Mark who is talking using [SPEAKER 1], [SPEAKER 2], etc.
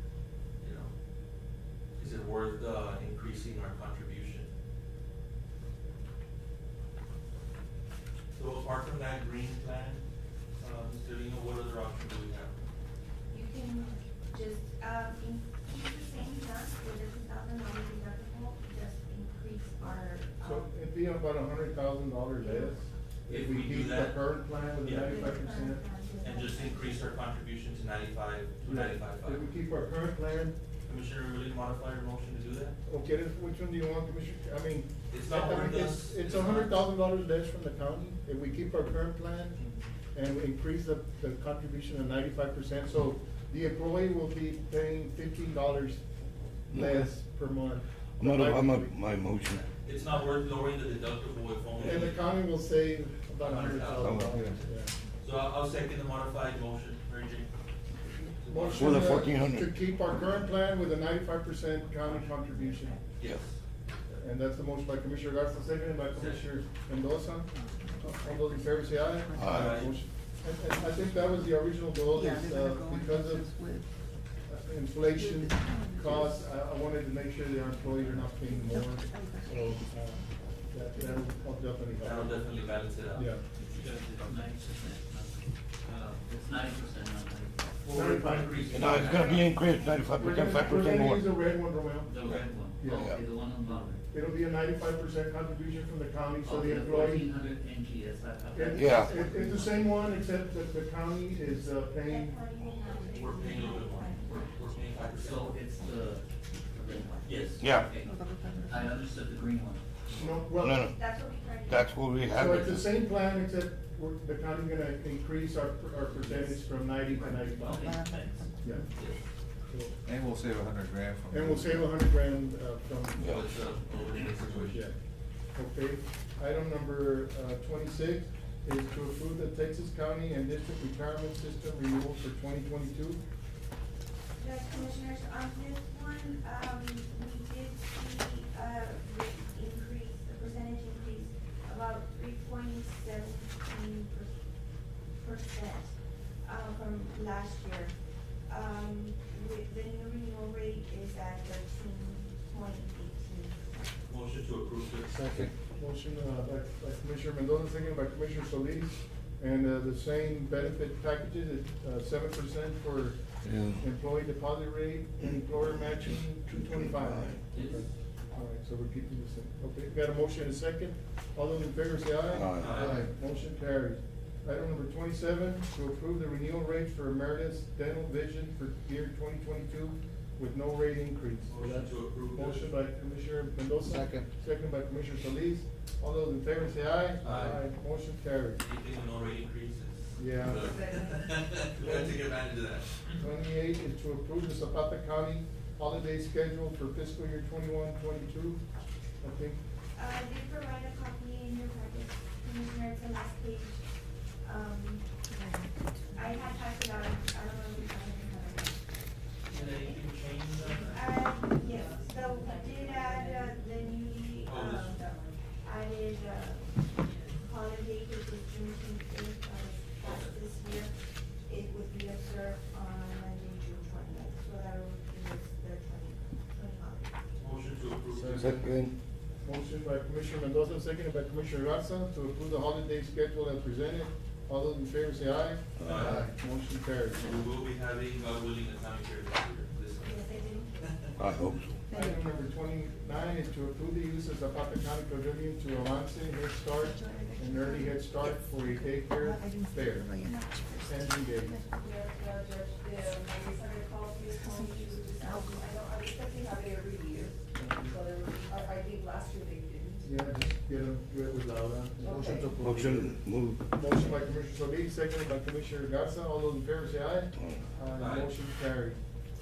[SPEAKER 1] you know. Is it worth, uh, increasing our contribution? So apart from that green plan, uh, Mr. Lino, what other option do we have?
[SPEAKER 2] You can just, um, increase the same amount with the two thousand dollar deductible, just increase our,
[SPEAKER 3] So
[SPEAKER 2] um,
[SPEAKER 3] it'd be about a hundred thousand dollars less
[SPEAKER 1] If
[SPEAKER 3] if
[SPEAKER 1] we
[SPEAKER 3] we
[SPEAKER 1] do
[SPEAKER 3] keep the
[SPEAKER 1] that-
[SPEAKER 3] current plan with the
[SPEAKER 1] Yeah.
[SPEAKER 3] ninety-five percent.
[SPEAKER 1] And just increase our contribution to ninety-five, to ninety-five
[SPEAKER 3] If we
[SPEAKER 1] five.
[SPEAKER 3] keep our current plan,
[SPEAKER 1] Commissioner, will you modify your motion to do that?
[SPEAKER 3] okay, then which one do you want, Commissioner? I mean,
[SPEAKER 1] It's not one of
[SPEAKER 3] it's,
[SPEAKER 1] those-
[SPEAKER 3] it's
[SPEAKER 1] it's
[SPEAKER 3] a
[SPEAKER 1] not-
[SPEAKER 3] hundred thousand dollars less from the county if we keep our current plan and we increase the, the contribution to ninety-five percent. So the employee will be paying fifteen dollars less per month.
[SPEAKER 4] I'm not, I'm not, my motion.
[SPEAKER 1] It's not worth lowering the deductible if only.
[SPEAKER 3] And the county will save about a hundred thousand
[SPEAKER 4] Okay.
[SPEAKER 3] dollars, yeah.
[SPEAKER 1] So I'll, I'll second the modified motion, Mary Jane.
[SPEAKER 4] For
[SPEAKER 3] Motion
[SPEAKER 4] the
[SPEAKER 3] uh, to
[SPEAKER 4] 1400.
[SPEAKER 3] keep our current plan with a ninety-five percent county contribution.
[SPEAKER 1] Yes.
[SPEAKER 3] And that's the motion by Commissioner Garza, seconded by Commissioner Mendoza. All those in favor say aye.
[SPEAKER 4] Aye.
[SPEAKER 3] Motion- And, and I think that was the original goal,
[SPEAKER 5] Yeah,
[SPEAKER 3] is,
[SPEAKER 5] they're
[SPEAKER 3] uh,
[SPEAKER 5] gonna go in
[SPEAKER 3] because of
[SPEAKER 5] with-
[SPEAKER 3] uh, inflation costs, I, I wanted to make sure that our employees are not paying more. So, uh, that, that'll help definitely help.
[SPEAKER 1] That'll definitely balance it out.
[SPEAKER 3] Yeah.
[SPEAKER 6] Ninety percent, uh, it's ninety percent, not ninety.
[SPEAKER 1] Well, we're increasing
[SPEAKER 4] No, it's gonna be
[SPEAKER 1] that.
[SPEAKER 4] increased ninety-five
[SPEAKER 3] We're
[SPEAKER 4] percent,
[SPEAKER 3] gonna-
[SPEAKER 4] five percent
[SPEAKER 3] We're
[SPEAKER 4] more.
[SPEAKER 3] gonna use a red one, Romeo.
[SPEAKER 6] The red one,
[SPEAKER 3] Yeah.
[SPEAKER 6] okay, the one on bottom.
[SPEAKER 3] It'll be a ninety-five percent contribution from the county, so the
[SPEAKER 6] Fourteen
[SPEAKER 3] employee.
[SPEAKER 6] hundred NGS, I, I've got.
[SPEAKER 3] It-
[SPEAKER 4] Yeah.
[SPEAKER 3] it- It's the same one, except that the county is uh, paying,
[SPEAKER 1] We're paying a little bit more, we're, we're paying five percent.
[SPEAKER 6] So it's the, the red one, yes.
[SPEAKER 4] Yeah.
[SPEAKER 6] okay. I understood the green one.
[SPEAKER 3] no,
[SPEAKER 4] No,
[SPEAKER 3] well.
[SPEAKER 4] no,
[SPEAKER 2] That's what we tried to.
[SPEAKER 4] that's what we have.
[SPEAKER 3] So it's the same plan, except we're, the county's gonna increase our, our percentage from ninety to ninety-five.
[SPEAKER 6] Okay, thanks.
[SPEAKER 3] Yeah. So-
[SPEAKER 7] And we'll save a hundred grand from.
[SPEAKER 3] And we'll save a hundred grand, uh, from.
[SPEAKER 1] So it's a overhead
[SPEAKER 3] Yeah.
[SPEAKER 1] situation.
[SPEAKER 3] Okay, item number, uh, twenty-six is to approve the Texas County and District Retirement System renewal for twenty twenty-two.
[SPEAKER 2] Judge Commissioners, on this one, um, we did see a rate increase, a percentage increase, about three point seventeen percent, uh, from last year. Um, wi- the new renewal rate is at thirteen point eighteen.
[SPEAKER 1] Motion to approve this.
[SPEAKER 3] Second. Motion, uh, by, by Commissioner Mendoza, second by Commissioner Solis, and, uh, the same benefit packages, uh, seven percent for
[SPEAKER 4] Yeah.
[SPEAKER 3] employee deposit rate, and employer matching, two twenty-five.
[SPEAKER 1] Yes.
[SPEAKER 3] All right, so we're keeping the same, okay, we got a motion and a second, all those in favor say aye.
[SPEAKER 4] Aye.
[SPEAKER 1] Aye.
[SPEAKER 3] Motion carries. Item number twenty-seven, to approve the renewal rate for Emeritus Dental Vision for year twenty twenty-two with no rate increase. So
[SPEAKER 1] Motion
[SPEAKER 3] that's-
[SPEAKER 1] to approve.
[SPEAKER 3] Motion by Commissioner Mendoza.
[SPEAKER 4] Second.
[SPEAKER 3] Second by Commissioner Solis, all those in favor say aye.
[SPEAKER 1] Aye.
[SPEAKER 3] Motion carries.
[SPEAKER 1] Anything with no rate increases.
[SPEAKER 3] Yeah.
[SPEAKER 1] We have to take advantage of that.
[SPEAKER 3] Twenty-eight is to approve the Zapata County holiday schedule for fiscal year 21-22. I think,
[SPEAKER 2] Uh, I did provide a copy in your packet, Commissioner, it's the last page. Um, I had passed it out, I don't know if you have it.
[SPEAKER 1] Can anything change on
[SPEAKER 2] Uh, yes, so we did add uh, the newly,
[SPEAKER 1] Oh,
[SPEAKER 2] um,
[SPEAKER 1] this-
[SPEAKER 2] added, uh, holiday, which is Juneteenth, eighth, uh, that's this year. It would be observed on Monday, June twentieth, so that would be the twenty, twenty holiday.
[SPEAKER 1] that? Motion to approve this.
[SPEAKER 4] Second,
[SPEAKER 3] motion by Commissioner Mendoza, seconded by Commissioner Garza, to approve the holiday schedule as presented. All those in favor say aye.
[SPEAKER 1] Aye.
[SPEAKER 3] Motion carries.
[SPEAKER 1] We will be having, uh, willing and time here this year, this
[SPEAKER 2] Yes, I did.
[SPEAKER 4] I hope so.
[SPEAKER 3] Item number twenty-nine is to approve the use of Zapata County Pavilion to Avance Head Start and Early Head Start for a daycare fair. San
[SPEAKER 8] Yes,
[SPEAKER 3] Diego.
[SPEAKER 8] no, Judge, the, my recent call, please call me to this out. I don't, I expect they have it every year, so there were, I, I think last year they didn't.
[SPEAKER 3] Yeah, just get them, do it with Laura. Motion to approve.
[SPEAKER 4] Motion, move.
[SPEAKER 3] Motion by Commissioner Solis, seconded by Commissioner Garza, all those in favor say aye.
[SPEAKER 4] Aye.
[SPEAKER 3] Aye, motion carried.